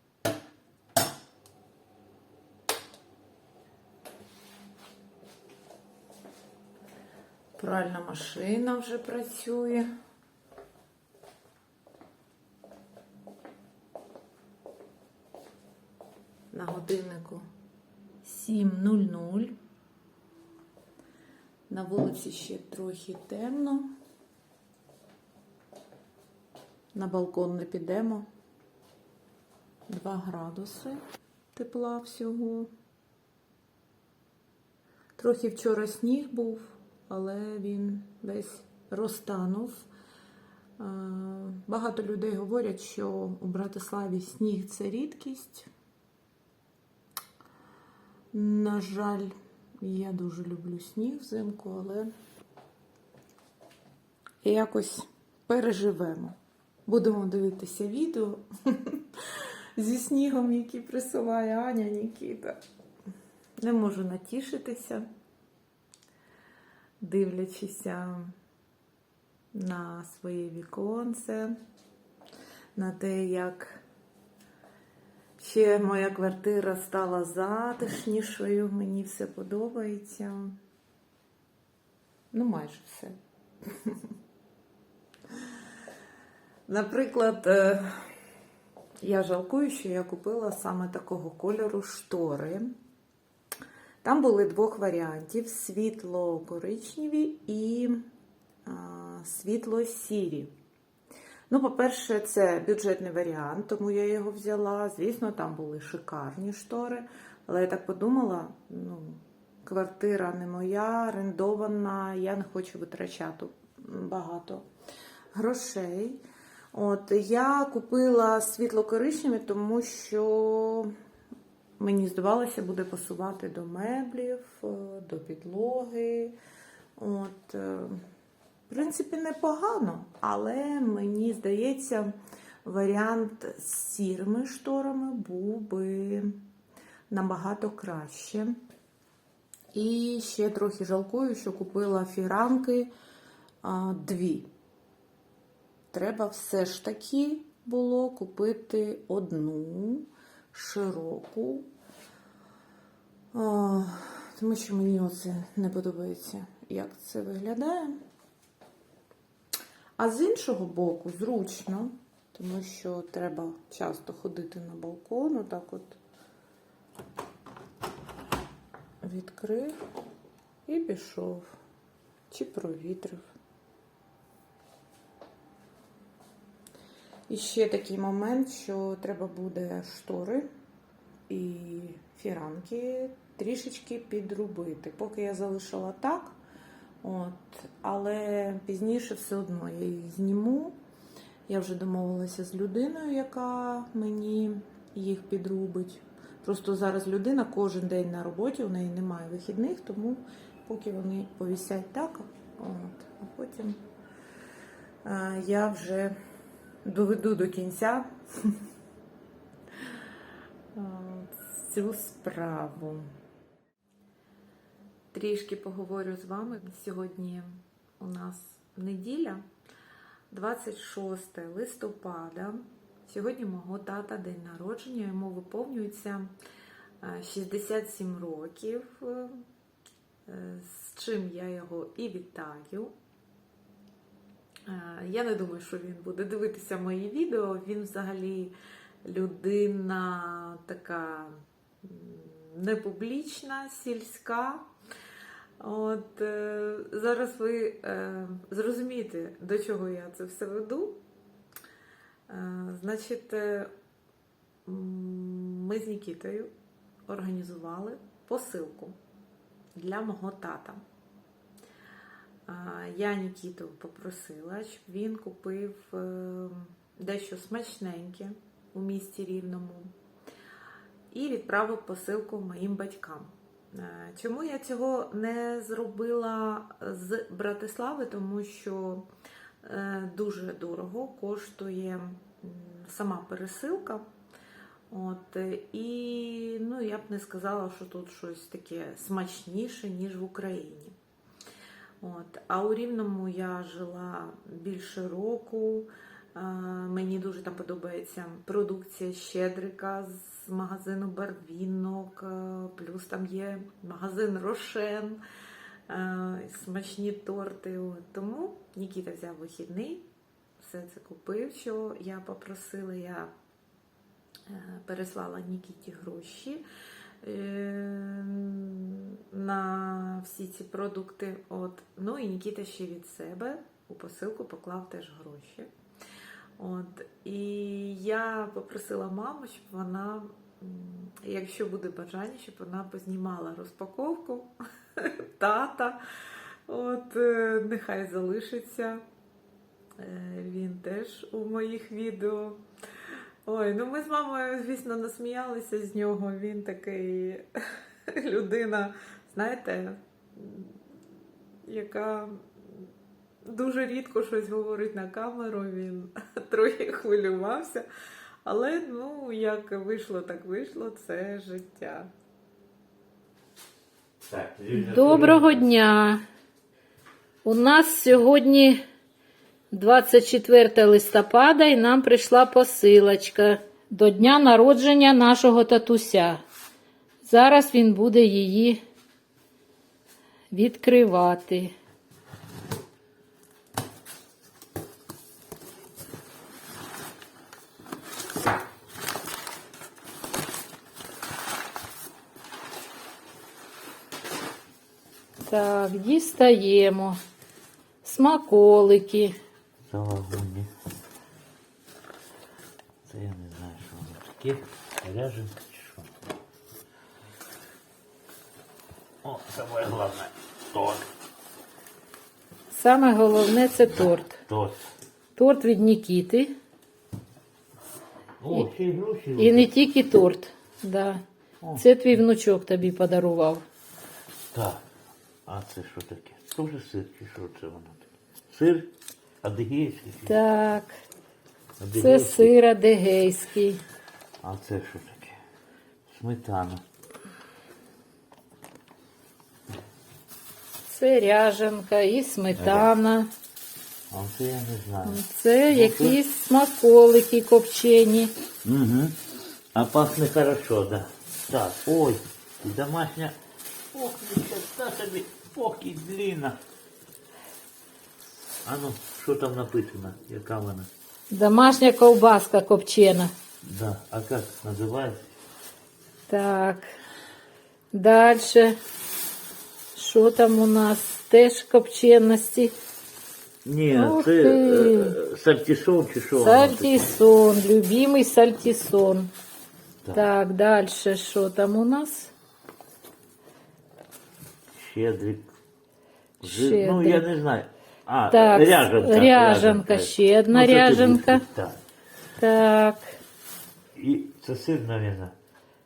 Пральна машина вже працює. На годиннику 7.00. На вулиці ще трохи темно. На балкон не підемо. 2 градуси тепла всього. Трохи вчора сніг був, але він весь розтанув. Е, Багато людей говорять, що у Братиславі сніг це рідкість. На жаль, я дуже люблю сніг взимку, але якось переживемо. Будемо дивитися відео зі снігом, який присилає Аня Нікіта. Не можу натішитися, дивлячися на своє віконце, на те, як ще моя квартира стала затишнішою, мені все подобається. Ну, майже все. Наприклад, е, я жалкую, що я купила саме такого кольору штори. Там були двох варіантів: світло-коричневі і світло-сірі. Ну, по-перше, це бюджетний варіант, тому я його взяла. Звісно, там були шикарні штори. Але я так подумала: ну, квартира не моя, орендована, я не хочу витрачати багато грошей. От я купила світло-коричневі, тому що мені здавалося, буде пасувати до меблів, е, до підлоги. От, е, в принципі, непогано, але мені здається, варіант з сірими шторами був би набагато краще. І ще трохи жалкую, що купила фіранки а, дві. Треба все ж таки було купити одну широку, а, тому що мені оце не подобається, як це виглядає. А з іншого боку, зручно, тому що треба часто ходити на балкон, отак от відкрив і пішов, чи провітрив. І ще такий момент, що треба буде штори і фіранки трішечки підрубити. Поки я залишила так, от, але пізніше все одно я їх зніму. Я вже домовилася з людиною, яка мені їх підрубить. Просто зараз людина кожен день на роботі, у неї немає вихідних, тому поки вони повісять так, от, а потім а, я вже доведу до кінця цю справу. Трішки поговорю з вами. Сьогодні у нас неділя, 26 листопада. Сьогодні мого тата день народження, йому виповнюється 67 років, е, з чим я його і вітаю. Е, Я не думаю, що він буде дивитися мої відео. Він взагалі людина така непублічна, сільська. От е, зараз ви е, зрозумієте, до чого я це все веду. Значить, ми з Нікітою організували посилку для мого тата. Я Нікіту попросила, щоб він купив е, дещо смачненьке у місті Рівному і відправив посилку моїм батькам. Е, Чому я цього не зробила з Братислави? Тому що е, дуже дорого коштує сама пересилка. От, і ну, я б не сказала, що тут щось таке смачніше, ніж в Україні. От. А у Рівному я жила більше року. Мені дуже там подобається продукція Щедрика з магазину Барвінок, е, плюс там є магазин Рошен, е, смачні торти. Тому Нікіта взяв вихідний, все це купив, що я попросила. Я е, переслала Нікіті гроші на всі ці продукти. От. Ну і Нікіта ще від себе у посилку поклав теж гроші. От. І я попросила маму, щоб вона, якщо буде бажання, щоб вона познімала розпаковку тата. От, е, нехай залишиться. Е, Він теж у моїх відео. Ой, ну ми з мамою, звісно, насміялися з нього. Він такий людина, знаєте, яка дуже рідко щось говорить на камеру, він трохи хвилювався. Але ну, як вийшло, так вийшло, це життя. Доброго дня. У нас сьогодні 24 листопада і нам прийшла посилочка до дня народження нашого татуся. Зараз він буде її відкривати. Так, дістаємо смаколики. Салагуні. Це я не знаю, що воно таке. Ряженка чи що. О, саме головне. Торт. Саме головне це торт. Торт. Торт від Нікіти. О, ще й гроші. І не тільки торт. Да. О. Це твій внучок тобі подарував. Так. А це що таке? Тоже сир чи що це воно таке? Сир? Адигейський? Так, це сир адегейський. А це що таке? Сметана. Це ряженка і сметана. А це я не знаю. Це Ну, якісь смаколики копчені. Угу. А пахне хорошо, да. Так, ой, домашня. Ох, та собі, ох, і длинна. А ну, Что там написано? Яка вона? Домашняя колбаска копчена. Да. А как называется? Так. Дальше. Что там у нас? Теж копченості. Нет, Ух це ти. Сальтисон, чи що? Сальтісон, любимий. Так, дальше. Что там у нас? Щедрик. Жир. Щедрик. Ну, я не знаю. А, Так, ряженка. ряженка, ще одна Ну, ряженка. Так. Так, І це сир,